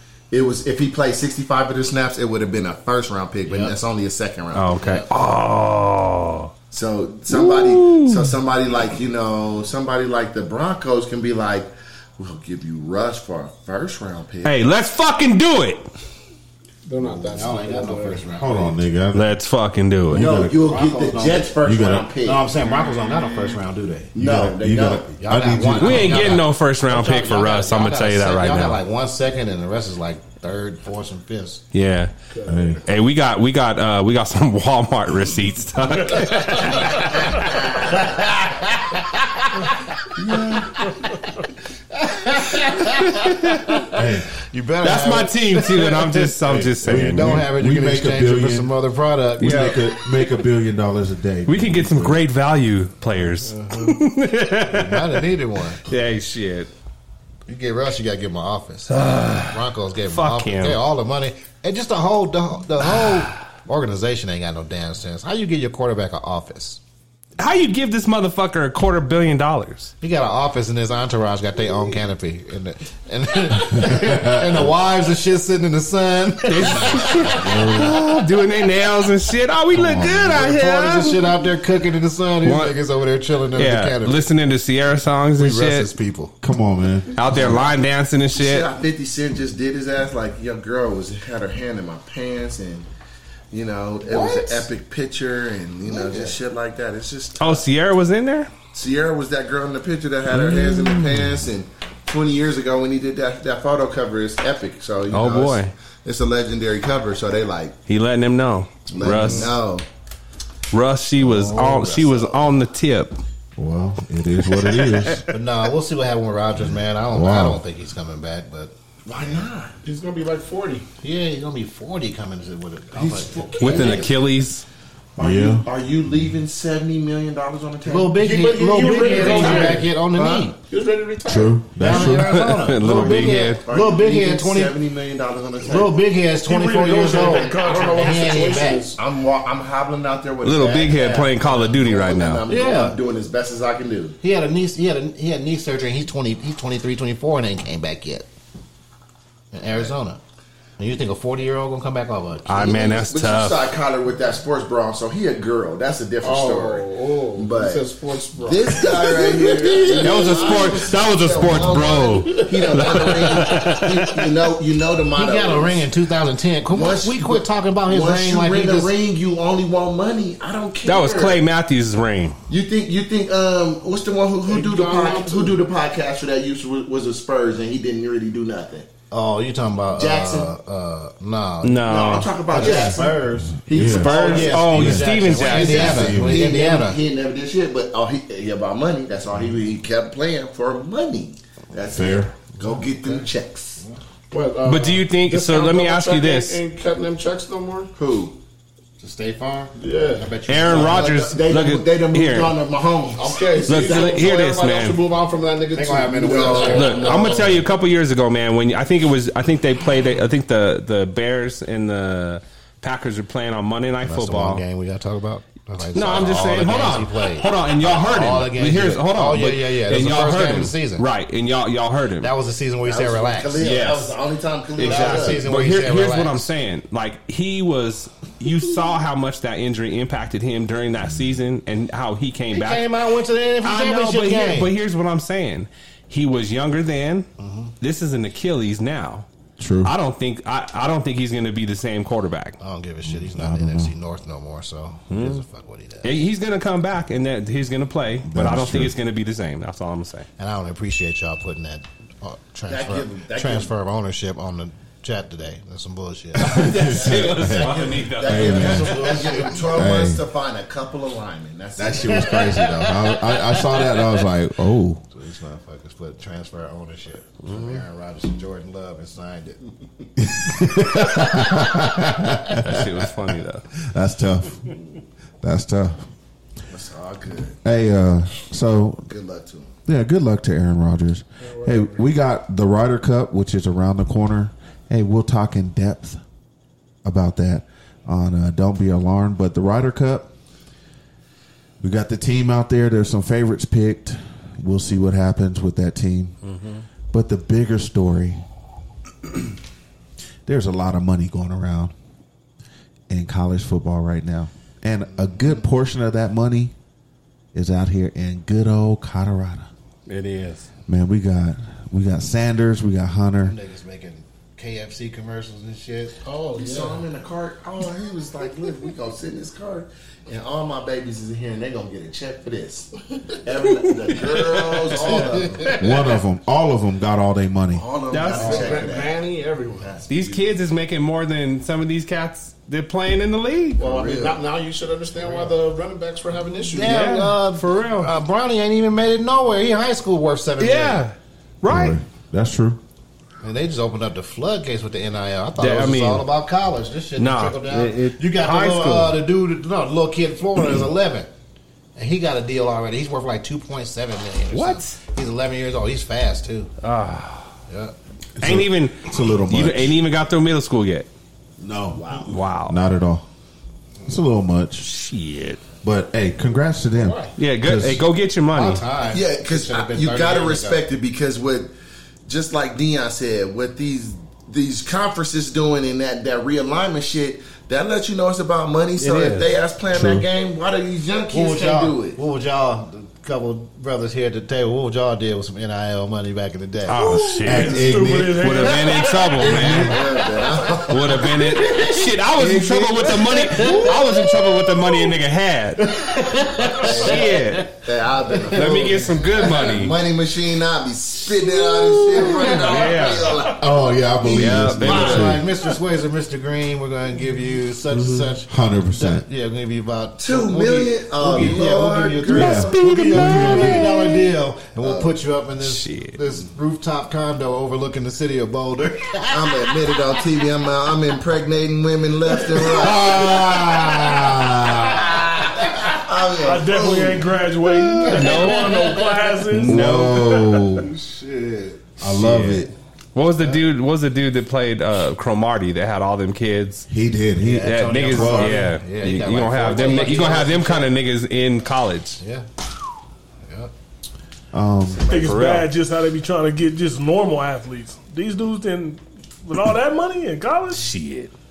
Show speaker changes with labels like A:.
A: It was if he played sixty five of the snaps, it would have been a first round pick, but
B: Yep.
A: that's only a second round.
C: Oh,
A: pick.
C: okay. Oh.
A: So somebody, so somebody like you know, somebody like the Broncos can be like, "We'll give you Rush for a first round pick."
C: Hey, let's fucking do it.
D: They're not that
B: Y'all ain't got no
D: stupid.
B: first round.
E: hold on, nigga. I-
C: Let's fucking do it.
A: no, you'll
B: Broncos
A: get the
B: don't-
A: Jets first
E: you gotta-
A: round pick.
B: No, I'm saying Broncos don't got no first round, do they?
E: You
A: No,
E: gotta,
A: they
E: you
A: don't.
E: gotta-
B: Y'all
E: I
B: got
E: need you.
B: one-
E: to-
C: We ain't
B: y'all
C: getting
B: got-
C: no first round
B: y'all-
C: pick for
B: y'all got-
C: Russ. I'm
B: y'all
C: gonna
B: got
C: tell you that
B: second-
C: right
B: y'all got
C: now.
B: like one second, and the rest is like third, fourth, and fifth.
C: Yeah.
E: Hey,
C: Hey, we got we got uh we got some Walmart receipts. Tuck.
B: You better.
C: That's my team too, and I'm just I'm just
B: If you
C: saying.
B: don't have it, you
E: we
B: can
E: make a
B: exchange it for
E: billion.
B: some other product.
E: we make a make a billion dollars a day.
C: We can get some great value players.
B: I done needed one.
C: Hey, Uh-huh. shit.
B: You get Rush, you got to give him an office. Broncos gave him
C: Fuck
B: an office.
C: him.
B: They all the money. And just the whole the, the whole organization ain't got no damn sense. How you get your quarterback an office?
C: How you give this motherfucker a quarter billion dollars?
B: He got an office, and his entourage got their own canopy, and the, and, and the wives and shit sitting in the sun.
C: Oh, doing their nails and shit. Oh, we look good out
B: Reporters and
C: here.
B: shit out there cooking in the sun. These
C: What?
B: niggas over there chilling under the
C: Yeah,
B: canopy.
C: listening to Sierra songs
B: we
C: and
B: restless
C: shit.
B: people.
E: Come on, man.
C: Out there line dancing and
A: Shit,
C: shit.
A: how Fifty Cent just did his ass like your girl was had her hand in my pants, and you know it was
B: What?
A: an epic picture, and you know just shit like that. It's just
C: Oh, Sierra was in there.
A: Sierra was that girl in the picture that had her hands in the pants, and 20 years ago when he did that, that photo cover is epic. So you
C: Oh,
A: know,
C: boy.
A: it's, it's a legendary cover. So they like
C: He letting him know.
A: let
C: Russ,
A: No,
C: Russ, she was on. She was on the tip.
E: Well, it is what it is.
B: But no, we'll see what happens with Rogers, man. I don't. I
E: Wow.
B: don't think he's coming back, but.
A: why not?
D: He's gonna be like forty.
B: Yeah, he's gonna be forty coming to with it. I'm like,
C: with an Achilles.
A: Are
E: Yeah.
A: you are you leaving seventy million dollars on the table?
B: Lil Biggie-
A: but
B: Lil
A: were ready
B: Biggie
A: to
B: ain't
A: retire.
B: back yet on the knee.
A: He was ready to retire.
E: True. That's
B: Down in
E: true.
B: Arizona.
C: Little Big Head.
A: Are
B: Little
A: you
B: Big
A: leaving
B: Head, 20
A: seventy million dollars on the table.
B: Little Big Head's
A: He
B: 24 years
A: renegotiated
B: old.
A: that contract. I don't know what
B: And he
A: the
B: ain't
A: situation
B: back.
A: is. I'm wa- I'm hobbling out there with a
C: Little
A: bad
C: Big Head
A: back.
C: playing Call of Duty right now.
A: I'm,
B: Yeah.
A: I'm doing as best as I can do.
B: He had a knee. He had a, he had knee surgery. And he's twenty. He's 23, 24 and ain't came back yet. In Arizona, and you think a forty year old gonna come back off a?
C: Ah, man, that's
A: but
C: tough.
A: you saw Kyler with that sports bra, on, so he a girl. That's a different
D: Oh,
B: Oh,
A: story. but
D: sports bro.
A: this guy right here,
C: That was a sport. That was a sports bro.
A: he done got a ring. You know, you know the
B: He
A: motto.
B: got a ring in two thousand ten. Come on,
A: Once-
B: we quit talking about his
A: Once
B: ring
A: you
B: like he
A: ring a
B: just.
A: ring, you only want money. I don't care.
C: That was Clay Matthews' ring.
A: You think you think um what's the one who, who do the pod, who do the podcast for that used to was, was a Spurs and he didn't really do nothing.
B: Oh, you talking about
A: Jackson.
B: Uh, uh, no,
C: No,
A: No,
B: Uh,
A: I'm talking about Jackson.
B: Spurs.
A: He
E: Yeah.
C: Spurs. Oh,
B: Steven
C: Steven
B: When
C: Jackson.
B: Indiana. When
A: He ain't, never,
B: Indiana.
A: he ain't never did shit, but all he, he about money. That's all he he kept playing for money. That's
E: Fair.
A: it. Go get them checks.
D: But, uh,
C: But do you think-
D: this
C: so let me ask you
D: Belichick
C: this.
D: Ain't, ain't cutting them checks no more.
A: Who?
B: To State Farm.
D: Yeah.
B: I bet you.
C: Aaron Rodgers.
A: They
C: Look
A: done,
C: at
A: they done moved
C: here.
A: on to Mahomes.
D: Okay, so
C: Look,
D: you know,
C: look,
D: so
C: hear this,
D: everybody else
C: man.
D: should move on from that nigga.
B: They
D: too.
B: gonna have him in the
D: No.
B: wheelchair.
C: Look, I'm gonna tell you a couple years ago, man. When I think it was, I think they played. I think the the Bears and the Packers were playing on Monday Night
B: That's the
C: Football.
B: one game we gotta talk about. Like,
C: No, I'm just
B: all
C: saying.
B: the
C: Hold
B: games he
C: on,
B: played.
C: hold on, and y'all heard him.
B: All the games
C: But here's,
B: he-
C: hold on.
B: Oh, yeah,
C: but-
B: yeah, yeah. That
C: And
B: was the
C: y'all
B: first
C: heard
B: game of
C: him
B: the season.
C: right? And y'all y'all heard him.
B: That was the season where you said relax.
A: Khalil, That
C: Yes.
A: was the only time Khalil
B: That was the
A: exactly.
B: season
C: But
B: where he
C: here-
B: said
C: here's
B: relax.
C: what I'm saying. Like he was, you saw how much that injury impacted him during that season, and how he came
B: He
C: back.
B: came out, went to the NFL
C: I know,
B: championship
C: but, here-
B: game.
C: but here's what I'm saying. He was younger then.
B: Mm-hmm.
C: This is an Achilles now.
E: True.
C: I don't think I, I don't think he's going to be the same quarterback.
B: I don't give a shit. He's not in the NFC North no more, so who gives a fuck what he does.
C: He's going to come back and that he's going to play, but
E: That
C: I
E: is
C: don't think
E: true.
C: it's going to be the same. That's all I'm going to say.
B: And I don't appreciate y'all putting that uh, transfer
A: give him- that
B: transfer of ownership on the chat today. That's some bullshit.
C: It was funny, though.
A: That gave him- that gave him twelve
E: Hey.
A: months to find a couple of linemen. That's
E: That
A: it.
E: shit was crazy though. I, I, I saw that and I was like, oh,
B: So These motherfuckers put transfer of ownership from Aaron Rodgers to Jordan Love and signed it.
C: That shit was funny though.
E: that's tough. That's tough.
A: That's all good.
E: Hey, uh, so
A: Good luck to him.
E: yeah, good luck to Aaron Rodgers. Hey, we got the Ryder Cup, which is around the corner. Hey, we'll talk in depth about that on uh, Don't Be Alarmed. But the Ryder Cup, we got the team out there. There's some favorites picked. We'll see what happens with that team. But the bigger story, there's a lot of money going around in college football right now, and a good portion of that money is out here in good old Colorado.
C: It is.
E: Man, we got we got Sanders, we got Hunter.
B: Niggas making KFC commercials and shit.
A: Oh, you saw him in the cart. Oh, he was like, "Look, we gonna sit in this cart, and all my babies is in here, and they gonna get a check for this." Every, the girls, all of them,
E: One of them, all of them got all their money.
A: all of them got
C: That's-
A: a check
D: Man-
A: for that.
D: Manny, everyone.
C: These kids is making more than some of these cats that playing in the league.
D: Well, I mean, now, now you should understand why the running backs were having issues.
B: Damn,
C: Yeah,
B: uh,
C: for real.
B: Uh, Brownie ain't even made it nowhere. He in high school worth seven. million.
C: yeah, right.
E: That's true.
B: And they just opened up the floodgates with the NIL. I thought
C: Yeah,
B: it was
C: I
B: just
C: mean-
B: all about college. This shit
C: Nah,
B: trickled down.
C: it- it-
B: you got the
C: high
B: little,
C: school.
B: Uh, the dude, no, the little kid in Florida is eleven, and he got a deal already. He's worth like two point seven million. or
C: What? Ah.
B: something. He's eleven years old. He's fast too. yeah.
C: ain't even
E: It's a little
C: you
E: much.
C: ain't even got through middle school yet.
E: No, wow,
C: Wow.
E: not at all. It's a little much,
C: Shit.
E: but hey, congrats to them.
C: Yeah, good.
E: 'Cause-
C: Hey, go get your money.
B: About time.
A: Yeah, because
B: Should've been
A: you
B: 30
A: gotta
B: years
A: respect
B: ago.
A: it because what, just like Dion said, what these these conferences doing in that that realignment shit, that lets you know it's about money. So
C: It
A: if
C: is.
A: they ask playing
E: True.
A: that game, why do these young
B: What
A: kids
B: would
A: can't
B: y'all?
A: do it?
B: What would y'all? A couple brothers here at the table. What would y'all did with some NIL money back in the day?
C: Oh shit!
E: Act ignorant.
C: Would have been in trouble, man. Would have been in shit. I was in trouble with the money. I was in trouble with the money a nigga had. Shit.
A: Hey, I've been a
C: Let me get some good
A: fool.
C: money.
A: money machine. I'll be spitting it out and shit in front of the
C: Yeah.
A: whole field.
E: Oh yeah, I believe
C: Yeah,
E: this.
C: they
E: man,
C: were
E: too.
B: Like Mr. Swayze and Mr. Green, we're going to give you such and such.
C: Mm-hmm.
E: 100%.
B: Yeah, we're going to give you about
A: Two
B: we'll give-
A: million?
B: We'll give,
A: Oh,
B: yeah, we'll give you a
A: Lord,
B: three.
A: let's
B: We'll give you a three million dollar deal, and we'll put you up in this
C: shit.
B: this rooftop condo overlooking the city of Boulder.
A: I'm admitted on TV. I'm uh, I'm impregnating women left and right.
E: Ah,
F: I definitely ain't graduating. no, no classes.
C: No.
G: Shit.
E: I love it.
C: Shit. What was the dude? What was the dude that played uh, Cromarty that had all them kids?
E: He did. He-
C: yeah, that
E: Antonio
C: niggas.
E: Cromarty.
C: Yeah,
E: Yeah, he
C: you,
E: got
C: you
E: like
C: gonna
E: 14
C: have them. You gonna
E: kids.
C: have them kind of niggas in college.
B: Yeah. Yeah.
E: Um,
F: think it's
C: For real.
F: bad just how they be trying to get just normal athletes. These dudes then with all that money in college,
C: shit,